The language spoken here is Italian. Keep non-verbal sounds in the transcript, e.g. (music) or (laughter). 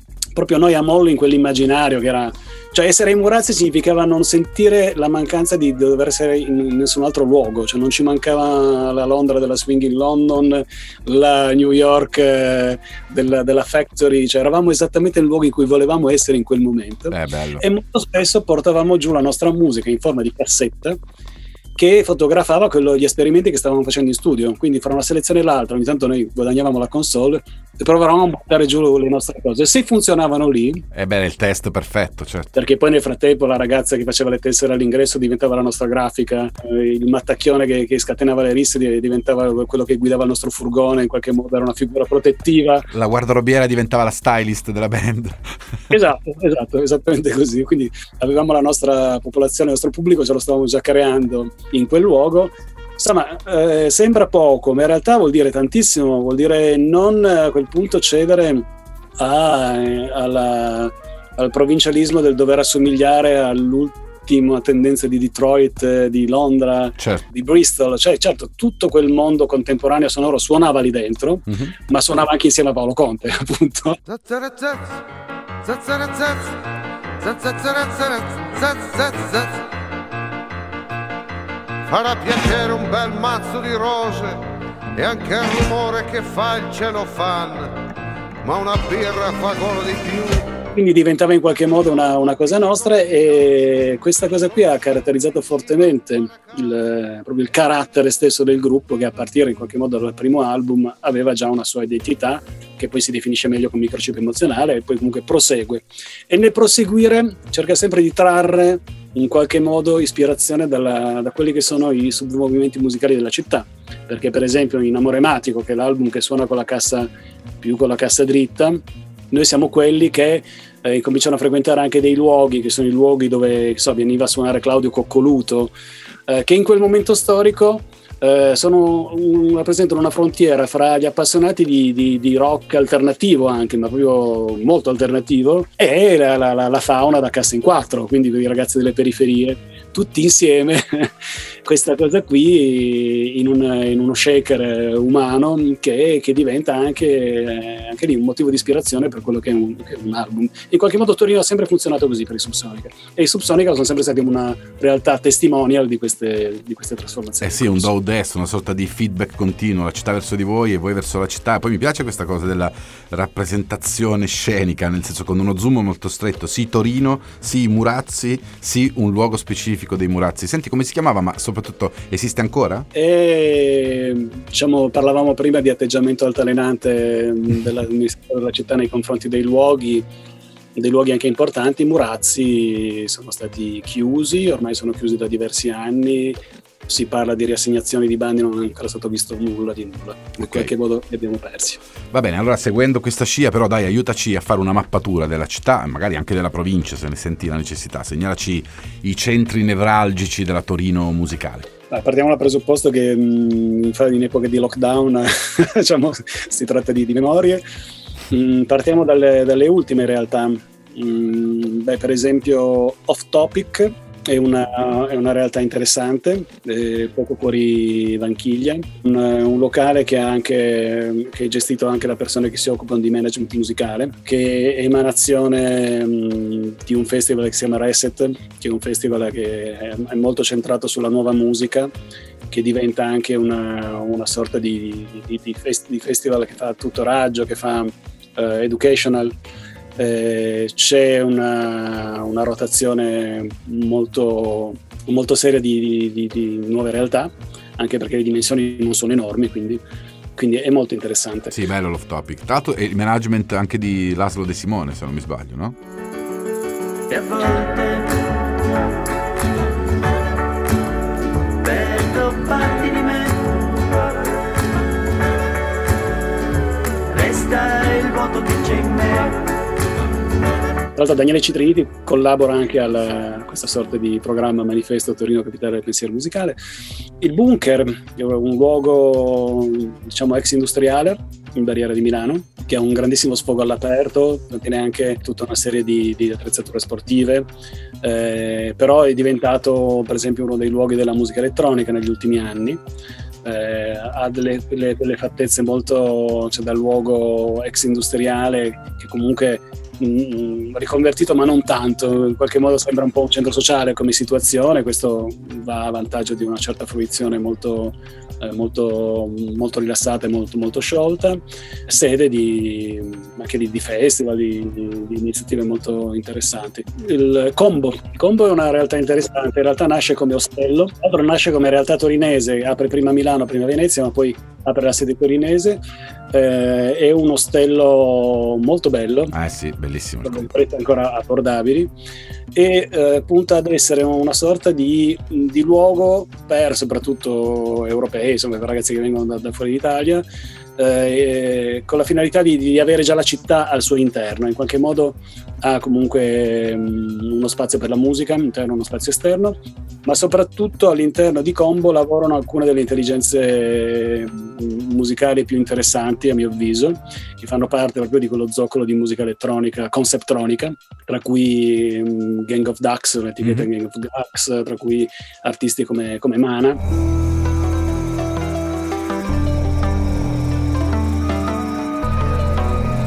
proprio noi a mollo in quell'immaginario che era cioè essere ai Murazzi significava non sentire la mancanza di dover essere in nessun altro luogo, cioè non ci mancava la Londra della Swing in London, la New York eh, della, della Factory, cioè eravamo esattamente nel luogo in cui volevamo essere in quel momento bello. e molto spesso portavamo giù la nostra musica in forma di cassetta che fotografava quello- gli esperimenti che stavamo facendo in studio. Quindi, fra una selezione e l'altra, ogni tanto noi guadagnavamo la console e provavamo a buttare giù le nostre cose. Se funzionavano lì, Eh beh, il test perfetto, certo. perché poi nel frattempo la ragazza che faceva le tessere all'ingresso diventava la nostra grafica, eh, il mattacchione che, che scatenava le risse di- diventava quello che guidava il nostro furgone, in qualche modo era una figura protettiva. La guardarobiera diventava la stylist della band. (laughs) Esatto, esatto, esattamente così. Quindi avevamo la nostra popolazione, il nostro pubblico, ce lo stavamo già creando in quel luogo. Insomma, eh, sembra poco, ma in realtà vuol dire tantissimo, vuol dire non a quel punto cedere a- eh, alla- al provincialismo del dover assomigliare all'ultima tendenza di Detroit, eh, di Londra, certo. di Bristol. Cioè, certo, tutto quel mondo contemporaneo sonoro suonava lì dentro, Mhm. ma suonava anche insieme a Paolo Conte, (laughs) appunto. Farà piacere un bel mazzo di rose e anche il rumore che fa il celofan, ma una birra fa ancora di più. quindi diventava in qualche modo una, una cosa nostra e questa cosa qui ha caratterizzato fortemente il, proprio il carattere stesso del gruppo che a partire in qualche modo dal primo album aveva già una sua identità che poi si definisce meglio come microchip emozionale e poi comunque prosegue e nel proseguire cerca sempre di trarre in qualche modo ispirazione dalla- da quelli che sono i submovimenti musicali della città. Perché per esempio in Amore Matico che è l'album che suona con la cassa più con la cassa dritta noi siamo quelli che eh, incominciano a frequentare anche dei luoghi che sono i luoghi dove so, veniva a suonare Claudio Coccoluto, eh, che in quel momento storico eh, sono un- rappresentano una frontiera fra gli appassionati di, di- di rock alternativo anche, ma proprio molto alternativo, e la, la- la- fauna da cassa in quattro, quindi i ragazzi delle periferie, tutti insieme, (laughs) questa cosa qui in, un- in uno shaker umano che, che diventa anche, anche lì un motivo di ispirazione per quello che è, un, che è un album. In qualche modo Torino ha sempre funzionato così per i Subsonica e i Subsonica sono sempre stati una realtà testimonial di queste, di queste trasformazioni. Eh sì, un do des, una sorta di feedback continuo, la città verso di voi e voi verso la città. Poi mi piace questa cosa della rappresentazione scenica, nel senso con uno zoom molto stretto, sì Torino, sì i Murazzi, sì un luogo specifico dei Murazzi. Senti come si chiamava, ma soprattutto esiste ancora? E diciamo, parlavamo prima di atteggiamento altalenante mh, della, (laughs) della città nei confronti dei luoghi. dei luoghi anche importanti, i Murazzi sono stati chiusi, ormai sono chiusi da diversi anni, si parla di riassegnazioni di bandi, non è ancora stato visto nulla di nulla. In Ok. qualche modo li abbiamo persi. Va bene, allora seguendo questa scia, però dai, aiutaci a fare una mappatura della città e magari anche della provincia se ne senti la necessità. Segnalaci i centri nevralgici della Torino musicale. Dai, partiamo dal presupposto che mh, in, epoca di lockdown (laughs) diciamo, si tratta di, di memorie. Mm, partiamo dalle, dalle ultime in realtà. Mm, beh, per esempio, Off Topic è una, è una realtà interessante, eh, poco fuori Vanchiglia, un, un locale che, anche, che è gestito anche da persone che si occupano di management musicale, che è emanazione mm, di un festival che si chiama Reset, che è un festival che è, molto centrato sulla nuova musica, che diventa anche una, una sorta di, di- di fest- di festival che fa tutoraggio, che fa eh, educational. Eh, c'è una, una rotazione molto, molto seria di, di- di nuove realtà, anche perché le dimensioni non sono enormi, quindi, quindi è molto interessante. Sì, bello l'off topic. Tra l'altro è il management anche di Laszlo De Simone, se non mi sbaglio, no? E a volte perdo parti di me. Resta Tra l'altro Daniele Citriti collabora anche a questa sorta di programma Manifesto Torino Capitale del Pensiero Musicale. Il Bunker un luogo diciamo ex industriale in barriera di Milano che ha un grandissimo sfogo all'aperto, contiene anche tutta una serie di, di attrezzature sportive, eh, però è diventato per esempio uno dei luoghi della musica elettronica negli ultimi anni. Eh, ha delle, delle- delle fattezze molto, cioè dal luogo ex industriale che comunque mh, riconvertito ma non tanto, in qualche modo sembra un po' un centro sociale come situazione, questo va a vantaggio di una certa fruizione molto, eh, molto, molto rilassata e molto, molto sciolta, sede di, anche di, di festival, di, di- di iniziative molto interessanti. Il Combo, il Combo è una realtà interessante, in realtà nasce come ostello, nasce come realtà torinese, apre prima Milano, prima Venezia, ma poi apre la sede torinese, eh, è un ostello molto bello, Eh sì, bellissimo. con prezzi ancora abbordabili. E eh, punta ad essere una sorta di, di luogo per soprattutto europei, insomma per ragazzi che vengono da, da fuori d'Italia, eh, con la finalità di, di avere già la città al suo interno, in qualche modo ha comunque mm, uno spazio per la musica, interno uno spazio esterno, ma soprattutto all'interno di Combo lavorano alcune delle intelligenze mm, musicali più interessanti a mio avviso, che fanno parte proprio di quello zoccolo di musica elettronica, conceptronica, tra cui mm, Gang of Ducks, un'etichetta Mhm. Gang of Ducks, tra cui artisti come, come Mana.